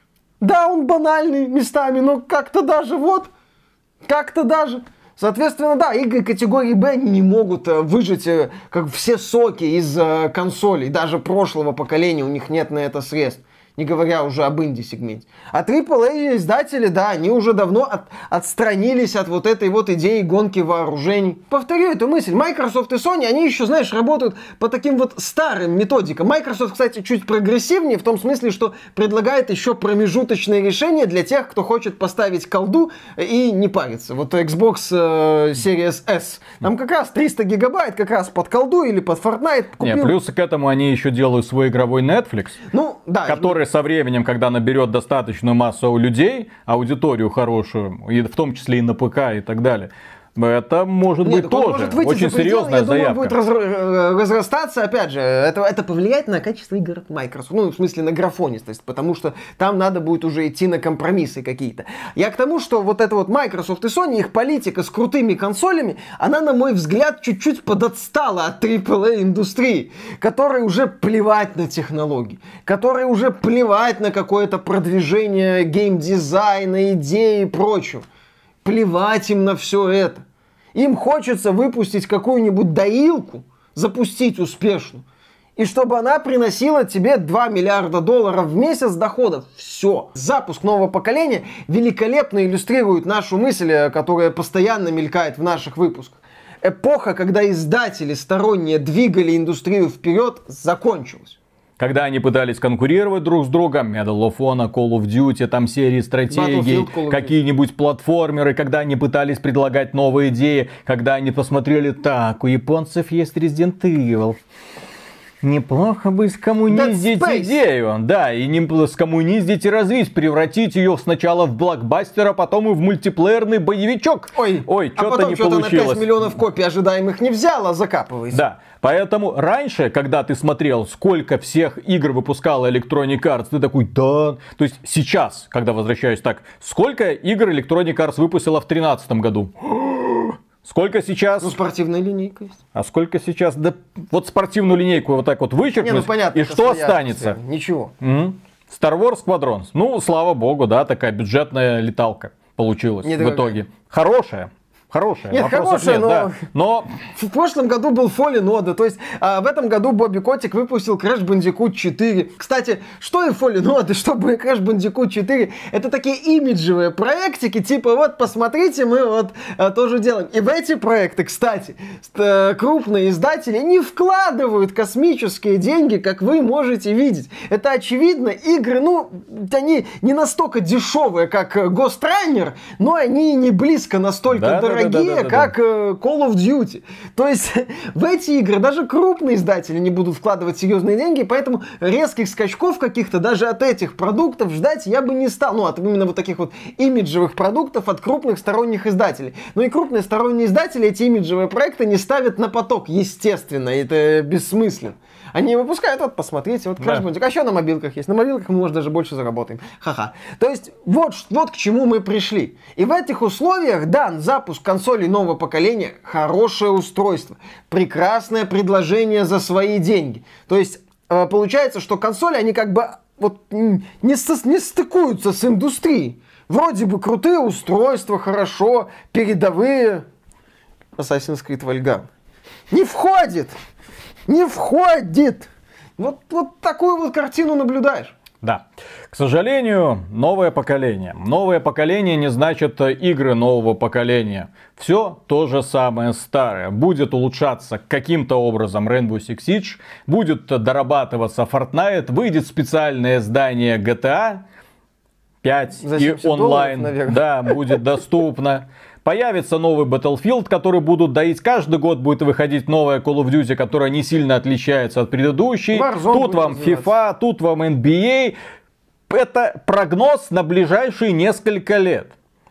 Да, он банальный местами, но как-то даже вот, как-то даже. Соответственно, да, игры категории Б не могут э, выжить э, как все соки из э, консолей, даже прошлого поколения, у них нет на это средств не говоря уже об инди-сегменте. А AAA издатели, да, они уже давно от, отстранились от вот этой вот идеи гонки вооружений. Повторю эту мысль, Microsoft и Sony, они еще, знаешь, работают по таким вот старым методикам. Microsoft, кстати, чуть прогрессивнее в том смысле, что предлагает еще промежуточные решения для тех, кто хочет поставить колду и не париться. Вот Xbox э, Series S, там как раз 300 гигабайт, как раз под колду или под Fortnite купил. Не, плюс к этому они еще делают свой игровой Netflix, ну, да, который со временем, когда наберет достаточную массу людей, аудиторию хорошую, и в том числе и на ПК и так далее, это может Нет, быть тоже может очень серьезная я заявка. Думаю, будет раз, э, разрастаться, опять же, это, это повлияет на качество игр от Microsoft, ну, в смысле, на графонистость, потому что там надо будет уже идти на компромиссы какие-то. Я к тому, что вот это вот Microsoft и Sony, их политика с крутыми консолями, она, на мой взгляд, чуть-чуть подотстала от AAA индустрии, которой уже плевать на технологии, которой уже плевать на какое-то продвижение геймдизайна, идеи и прочего. Плевать им на все это. Им хочется выпустить какую-нибудь доилку, запустить успешно, и чтобы она приносила тебе 2 миллиарда долларов в месяц доходов. Все. Запуск нового поколения великолепно иллюстрирует нашу мысль, э, которая постоянно мелькает в наших выпусках. Эпоха, когда издатели сторонние двигали индустрию вперед, закончилась. Когда они пытались конкурировать друг с другом, Medal of Honor, Call of Duty, там серии стратегий, какие-нибудь платформеры, когда они пытались предлагать новые идеи, когда они посмотрели, так, у японцев есть Resident Evil. Неплохо бы скоммуниздить идею, да, и не скоммуниздить и развить, превратить ее сначала в блокбастер, а потом и в мультиплеерный боевичок. Ой, Ой а что-то не что получилось. на 5 миллионов копий ожидаемых не взяла, закапывайся. Да, поэтому раньше, когда ты смотрел, сколько всех игр выпускала Electronic Arts, ты такой, да, то есть сейчас, когда возвращаюсь так, сколько игр Electronic Arts выпустила в 2013 году? Сколько сейчас? Ну, спортивная линейка есть. А сколько сейчас? Да вот спортивную линейку вот так вот вычеркнуть. Не, ну понятно. И что останется? Ничего. Угу. Star Wars Squadrons. Ну, слава богу, да, такая бюджетная леталка получилась не в итоге. Хорошая. Хорошая. Нет, хорошая, нет, но... Да. но... В прошлом году был Фоли Нода, то есть а, в этом году Бобби Котик выпустил Crash Bandicoot 4. Кстати, что и Фоли Нода, что и Crash Bandicoot 4, это такие имиджевые проектики, типа вот посмотрите, мы вот а, тоже делаем. И в эти проекты, кстати, э, крупные издатели не вкладывают космические деньги, как вы можете видеть. Это очевидно, игры, ну, они не настолько дешевые, как Ghost Runner, но они не близко настолько да, дорогие дорогие, как э, Call of Duty. То есть в эти игры даже крупные издатели не будут вкладывать серьезные деньги, поэтому резких скачков каких-то даже от этих продуктов ждать я бы не стал. Ну, от именно вот таких вот имиджевых продуктов от крупных сторонних издателей. Но и крупные сторонние издатели эти имиджевые проекты не ставят на поток, естественно, это бессмысленно. Они выпускают, вот, посмотрите, вот Crash Bandicoot. А еще на мобилках есть. На мобилках мы, может, даже больше заработаем. Ха-ха. То есть, вот, вот к чему мы пришли. И в этих условиях, да, запуск консолей нового поколения – хорошее устройство. Прекрасное предложение за свои деньги. То есть, э, получается, что консоли, они как бы вот не, со, не стыкуются с индустрией. Вроде бы крутые устройства, хорошо, передовые. Assassin's Creed Valhalla. Не входит! Не входит. Вот, вот такую вот картину наблюдаешь. Да. К сожалению, новое поколение. Новое поколение не значит игры нового поколения. Все то же самое старое. Будет улучшаться каким-то образом Rainbow Six Siege, будет дорабатываться Fortnite, выйдет специальное издание GTA 5 и онлайн. Долларов, да, будет доступно. Появится новый Battlefield, который будут доить. Каждый год будет выходить новая Call of Duty, которая не сильно отличается от предыдущей. Warzone тут вам FIFA, тут вам NBA. Это прогноз на ближайшие несколько лет.